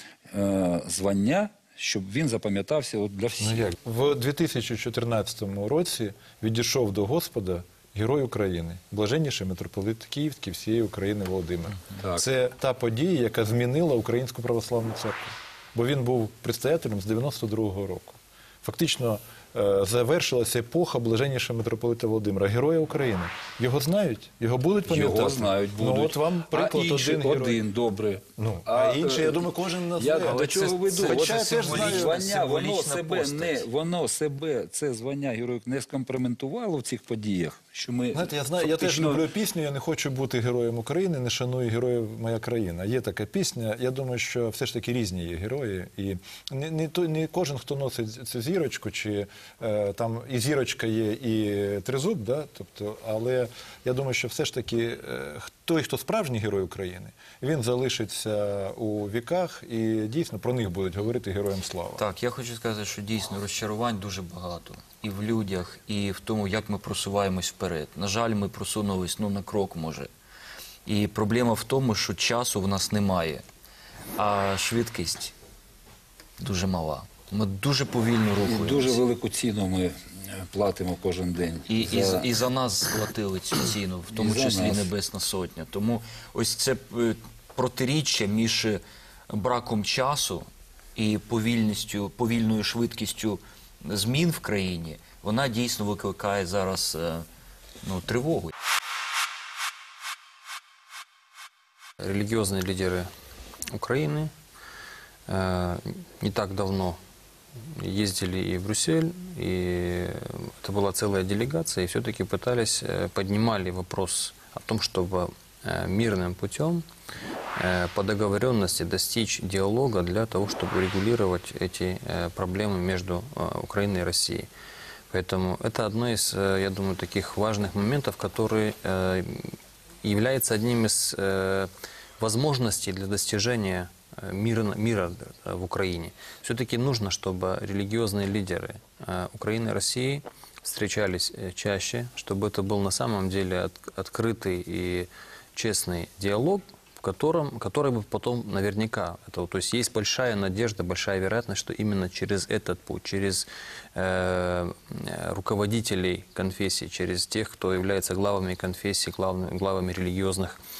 е, звання, щоб він запам'ятався от для всіх. Ну як? В 2014 році відійшов до Господа Герой України, блаженніший митрополит Київський всієї України Володимир. Так. Це та подія, яка змінила Українську православну церкву. Бо він був предстоятелем з 92-го року. Фактично е, завершилася епоха блаженнішого митрополита Володимира, героя України. Його знають, його будуть пам'ятати. Його знають, будуть. Ну от вам приклад а один герой. один, добре. Ну, а інший, я думаю, кожен назве. Я до чого це- веду? Хоча я теж знаю, звання, воно себе постать. не воно себе це звання героїв не скомпроментувало в цих подіях. Що ми Знаєте, я знаю, я теж люблю пісню. Я не хочу бути героєм України, не шаную героїв моя країна. Є така пісня. Я думаю, що все ж таки різні є герої, і не, не, то- не кожен, хто носить цю зірочку, чи е, там і зірочка є, і тризуб, да? тобто, але я думаю, що все ж таки е, х- той, хто справжній герой України, він залишиться у віках, і дійсно про них будуть говорити героям слава. Так, я хочу сказати, що дійсно розчарувань дуже багато і в людях, і в тому, як ми просуваємось вперед. На жаль, ми просунулись ну, на крок, може. І проблема в тому, що часу в нас немає, а швидкість дуже мала. Ми дуже повільно І дуже велику ціну ми платимо кожен день. І за... і, і за нас сплатили цю ціну, в тому числі нас. Небесна Сотня. Тому ось це е, протиріччя між браком часу і повільністю, повільною швидкістю змін в країні. Вона дійсно викликає зараз е, ну, тривогу. Релігіозні лідери України э, не так давно ездили и в Брюссель, и это была целая делегация, и все-таки пытались, э, поднимали вопрос о том, чтобы э, мирным путем э, по договоренности достичь диалога для того, чтобы регулировать эти проблемы между Украиной и Россией. Поэтому это одно из, я думаю, таких важных моментов, который является одним из возможностей для достижения Э, мира, мира в Украине. Все-таки нужно, чтобы религиозные лидеры э, Украины и России встречались чаще, чтобы это был на самом деле открытый и честный диалог котором, который бы потом наверняка, это, то есть есть большая надежда, большая вероятность, что именно через этот путь, через э, э, руководителей конфессий, через тех, кто является главами конфессий, главными, главами религиозных